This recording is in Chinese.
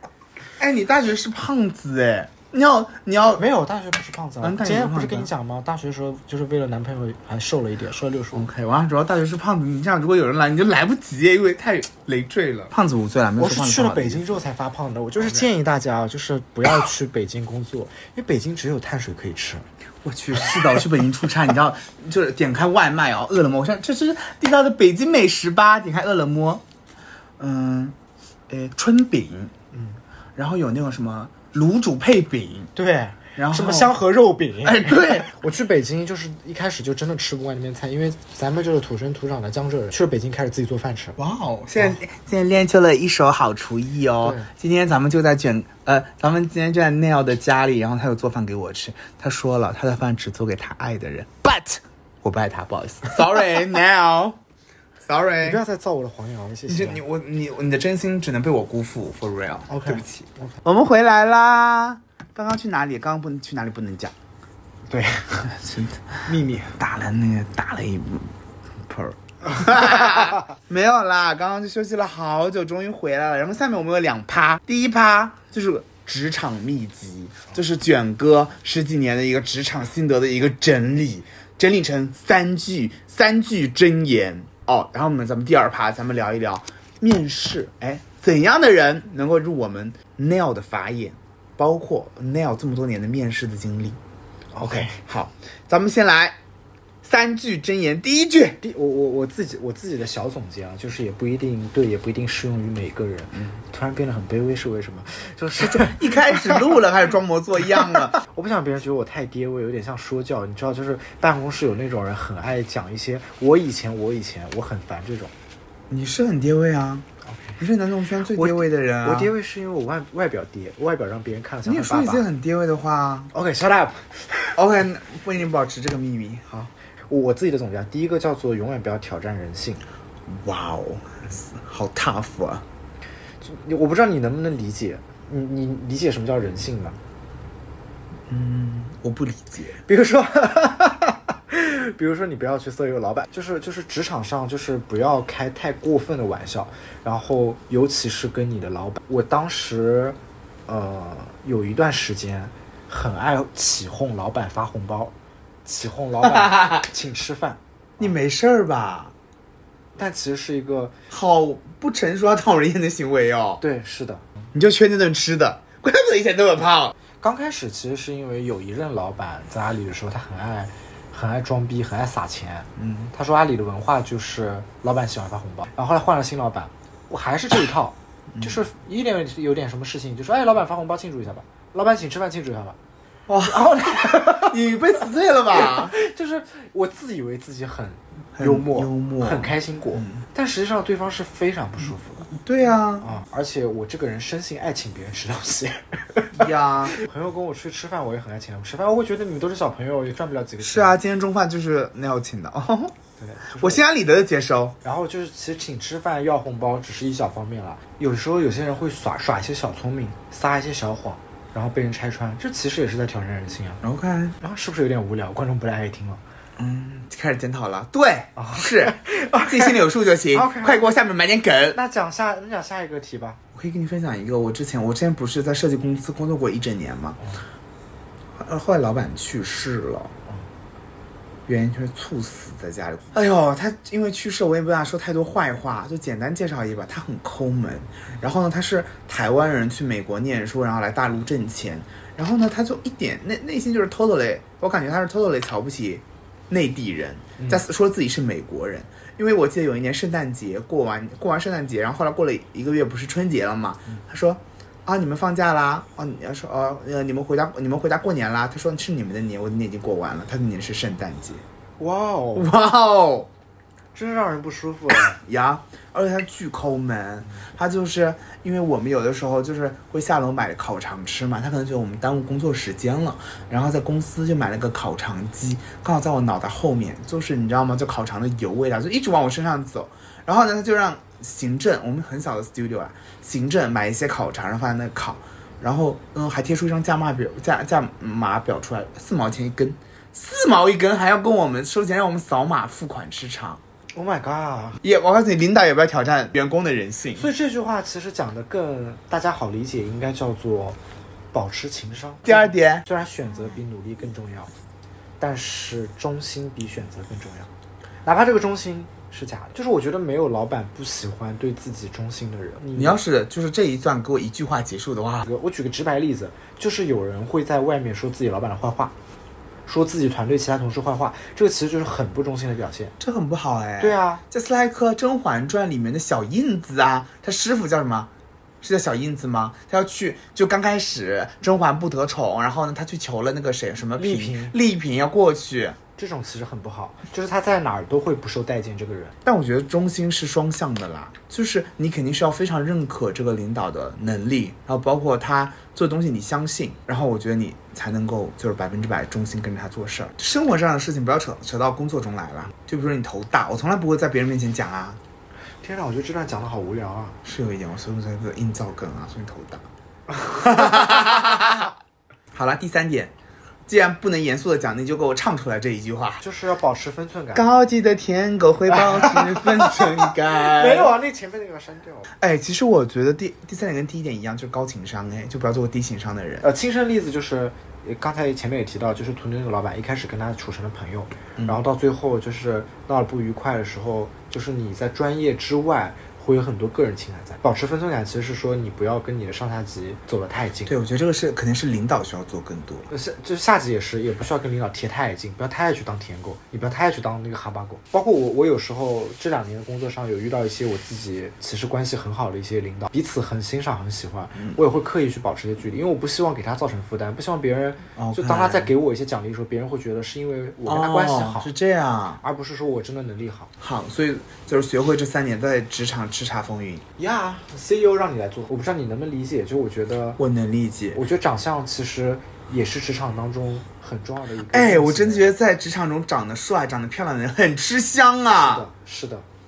哎，你大学是胖子哎，你要你要没有，大学不是胖子啊嗯。大学今天不是不是跟胖你子讲吗？大学的时候就是为了男朋友还瘦了一点，瘦了六十五。 OK，完了主要大学是胖子，你这样如果有人来，你就来不及，因为太累赘了。胖子无罪了，没有我说是胖子去不了好的北意思京之后才发胖的。我就是建议大家啊，就是不要去北京工作，因为北京只有碳水可以吃。我去，是的，我去北京出差，你知道， 就是点开外卖哦，饿了么，我说这是地道的北京美食吧，点开饿了么，嗯，呃，春饼，嗯，然后有那种什么卤煮配饼，对，然后什么香河肉饼，哎，对，我去北京就是一开始就真的吃不惯那边菜，因为咱们就是土生土长的江浙人，去了北京开始自己做饭吃。哇哦，现在现在练就了一手好厨艺哦对。今天咱们就在卷呃，咱们今天就在 Neil 的家里，然后他有做饭给我吃，他说了他的饭只做给他爱的人，but 我不爱他，不好意思，sorry Neil，sorry。你不要再造我的黄谣了，谢你谢就。你我你你的真心只能被我辜负，for real。 OK 对不起 OK 我们回来啦。刚刚去哪里？刚刚不能去哪里？不能讲。对， 真的秘 密。打了那个打了一盆儿。 没有啦，刚刚就休息了好久，终于回来了。然后下面我们有两趴，第一趴就是职场秘籍，就是卷哥十几年的一个职场心得的一个整理，整理成三句三句箴言哦。然后我们咱们第二趴，咱们聊一聊面试，哎，怎样的人能够入我们 Nail 的法眼，包括 Nail 这么多年的面试的经历。OK，好，咱们先来三句箴言。第一句，第我我我自己我自己的小总结啊，就是也不一定对，也不一定适用于每个人。突然变得很卑微是为什么？就是这一开始录了，开始装模作样了。我不想别人觉得我太爹味，有点像说教。你知道，就是办公室有那种人很爱讲一些“我以前，我以前”，我很烦这种。 你是很爹味啊，你是男同圈最爹味的人啊。我爹味是因为我外外表爹，外表让别人看了像你也他说爸你自己爸。很爹味的话啊。 OK，shut、up。 OK，那不一定保持这个秘密。好，我我自己的总结，啊，第一个叫做永远不要挑战人性。哇哦，好 tough 啊！你我不知道你能不能理解，你你理解什么叫人性吗？我不理解。比如说， 比如说你不要去色诱老板，就是就是职场上就是不要开太过分的玩笑，然后尤其是跟你的老板。我当时，呃，有一段时间很爱起哄老板发红包，起哄老板请吃饭， 你没事儿吧？但其实是一个好不成熟、讨人厌的行为哦。对，是的，你就缺那顿吃的， 怪不得以前那么胖。刚开始其实是因为有一任老板在阿里的时候，他很爱很爱装逼，很爱撒钱。嗯，他说阿里的文化就是老板喜欢发红包，然后后来换了新老板，我还是这一套，嗯就是一点有点什么事情就说哎，老板发红包庆祝一下吧，老板请吃饭庆祝一下吧。哇，然后呢， 你被辞退了吧？就是我自以为自己很很幽默，幽默嗯很开心果，但实际上对方是非常不舒服 的对呀、啊、而且我这个人生性爱请别人吃东西。 呀。朋友跟我出去吃饭，我也很爱请他们吃饭。我会觉得你们都是小朋友，也赚不了几个钱。是啊，，今天中饭就是那要请的。 哦，对，就是我心安理得的接收。然后就是，其实请吃饭要红包只是一小方面啦。有时候有些人会耍耍一些小聪明，撒一些小谎，然后被人拆穿，这其实也是在挑战人性啊。 OK，然后是不是有点无聊？观众不太爱听了。嗯，开始检讨了。对， 是自己心里有数就行。 OK 快给我下面买点梗。那讲下，那讲下一个题吧。我可以跟你分享一个，我之前我之前不是在设计公司工作过一整年嘛，呃，后来老板去世了，原因就是猝死在家里。哎呦，他因为去世，我也不跟他说太多坏话，就简单介绍一把。他很抠门，然后呢，他是台湾人去美国念书，然后来大陆挣钱，然后呢，他就一点内内心就是 totally，我感觉他是 totally 瞧不起内地人，在说自己是美国人。因为我记得有一年圣诞节过完，过完圣诞节，然后后来过了一个月，不是春节了嘛？他说。啊，你们放假啦！哦，你要说哦，呃，你们回家，你们回家过年啦。他说是你们的年，我的年已经过完了，他的年是圣诞节。哇哦，哇哦！真让人不舒服。呀，而且他巨抠门，他就是因为我们有的时候就是会下楼买烤肠吃嘛，他可能觉得我们耽误工作时间了，然后在公司就买了个烤肠机，刚好在我脑袋后面，就是你知道吗？就烤肠的油味道就一直往我身上走，然后呢，他就让行政，我们很小的 studio 啊，行政买一些烤肠，然后放在那烤，然后嗯，还贴出一张价码表，价价码表出来，四毛钱一根，四毛一根，还要跟我们收钱，让我们扫码付款吃肠。 Oh my god！也，我告诉你，领导也不要挑战员工的人性。所以这句话其实讲的更大家好理解，应该叫做保持情商。第二点，虽然选择比努力更重要，但是忠心比选择更重要。哪怕这个忠心是假的，就是我觉得没有老板不喜欢对自己忠心的人。你要是就是这一段给我一句话结束的话，我举个直白例子，就是有人会在外面说自己老板的坏话，说自己团队其他同事坏话，这个其实就是很不忠心的表现。这很不好哎。对，啊，这斯莱克《甄嬛传》里面的小印子啊，他师傅叫什么？是叫小印子吗？他要去，就刚开始甄嬛不得宠，然后呢，他去求了那个谁什么丽嫔嫔，丽嫔要过去。这种其实很不好，就是他在哪儿都会不受待见。这个人，但我觉得忠心是双向的啦，就是你肯定是要非常认可这个领导的能力，然后包括他做的东西你相信，然后我觉得你才能够就是百分之百忠心跟着他做事儿。生活上的事情不要扯扯到工作中来了，就比如说你头大，我从来不会在别人面前讲啊，天哪，我觉得这段讲的好无聊啊！是有一点，我所以在这硬造梗啊，所以头大。 好了，第三点，既然不能严肃的讲，你就给我唱出来这一句话。就是要保持分寸感。高级的舔狗会保持分寸 感。没有啊，那前面那个要删掉。哎，其实我觉得第第三点跟第一点一样，就是高情商，哎，就不要做低情商的人。呃，亲身例子就是，呃刚才前面也提到，就是图牛那个老板一开始跟他处成了朋友，然后到最后就是闹了不愉快的时候，就是你在专业之外会有很多个人情感在，保持分寸感其实是说你不要跟你的上下级走得太近。对，我觉得这个是肯定是领导需要做更多。呃下就是下级也是，也不需要跟领导贴太近，不要太爱去当舔狗，也不要太爱去当那个哈巴狗。包括我，我有时候这两年的工作上有遇到一些我自己其实关系很好的一些领导，彼此很欣赏、很喜欢，嗯我也会刻意去保持一些距离，因为我不希望给他造成负担，不希望别人哦 OK 就当他在给我一些奖励的时候，别人会觉得是因为我跟他关系好，哦是这样。而不是说我真的能力好。好，所以就是学会这三年在职场叱咤风云， Yeah，CEO E 让你来做，我不知道你能不能理解，就我觉得，我能理解。我觉得长相其实也是职场当中很重要的一个。哎，我真的觉得在职场中长得帅、长得漂亮的人很吃香啊，是的，